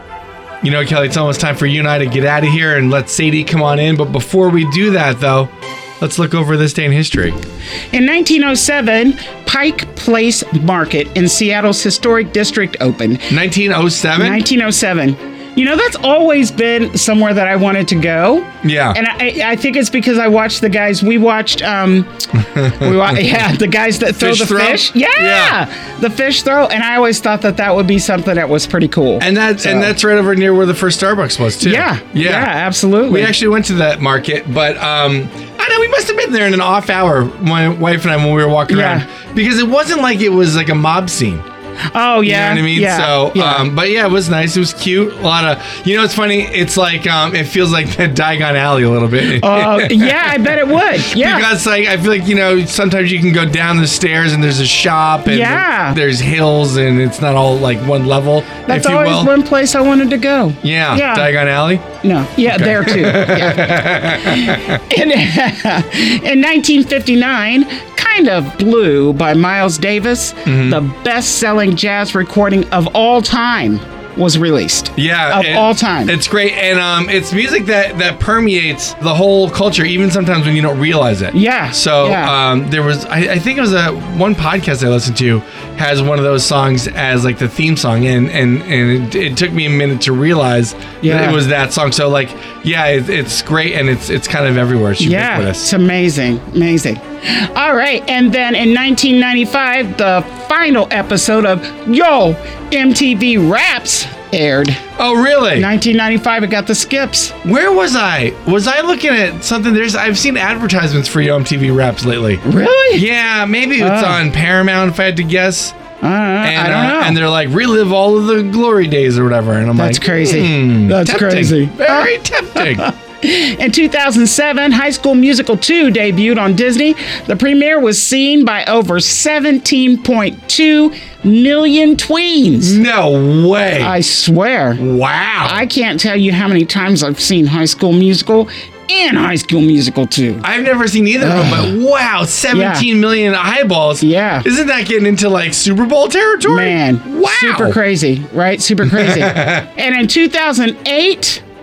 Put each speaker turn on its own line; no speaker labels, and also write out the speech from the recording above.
You know, Kelly, it's almost time for you and I to get out of here and let Sadie come on in. But before we do that, though, let's look over this day in history.
In 1907, Pike Place Market in Seattle's historic district opened.
1907.
1907. You know, that's always been somewhere that I wanted to go.
yeah.
And I, I think it's because I watched the guys. We watched, um, we wa- yeah, the guys that throw
Fish
the
throw?
fish. Yeah,
Yeah.
the fish throw. And I always thought that that would be something that was pretty cool.
and that's and that's right over near where the first Starbucks was too.
yeah,
Yeah.
yeah, absolutely.
We actually went to that market, but um, I know we must have been there in an off hour. My wife and I when we were walking
Yeah.
around because it wasn't like it was like a mob scene.
oh
You
yeah,
know what I mean?
yeah,
so,
yeah.
um, but yeah, it was nice. It was cute. A lot of, you know, it's funny. It's like, um, it feels like the Diagon Alley a little bit.
Uh, yeah, I bet it would. Yeah,
Because like I feel like you know sometimes you can go down the stairs and there's a shop and
Yeah.
there's hills and it's not all like one level
that's
if you
always
will.
one place I wanted to go.
yeah,
yeah.
Diagon Alley.
No. Yeah, there too. Yeah. in, in 1959, Kind of Blue by Miles Davis,
Mm-hmm.
the best selling jazz recording of all time, was released.
Yeah,
Of
it-
all time.
It's great, and um, it's music that that permeates the whole culture, even sometimes when you don't realize it.
Yeah,
So
yeah.
um, there was, I, I think it was a one podcast I listened to has one of those songs as like the theme song, and and and it, it took me a minute to realize that
Yeah.
it was that song. So like, yeah, it, it's great, and it's it's kind of everywhere. It's
yeah,
ubiquitous.
it's amazing. Amazing. All right. And then in 1995, the final episode of Yo MTV Raps aired.
Oh really?
1995, it got the skips.
Where was I? Was I looking at something? There's I've seen advertisements for Yo MTV Raps lately.
Really?
Yeah, maybe it's
Oh.
on Paramount if I had to guess.
Uh, I
And,
don't
uh,
know.
and they're like, relive all of the glory days or whatever. And I'm
That's
like,
crazy.
"Hmm,
That's
tempting.
crazy. Uh,
Very tempting.
In 2007, High School Musical 2 debuted on Disney. The premiere was seen by over 17.2 million
Hmm.
tweens.
No way.
I swear.
wow.
I can't tell you how many times I've seen High School Musical and High School Musical 2.
I've never seen either of them, but wow, seventeen million eyeballs.
Yeah.
Isn't that getting into like Super Bowl territory?
Man,
Wow.
super crazy, right? Super crazy. and in 2008,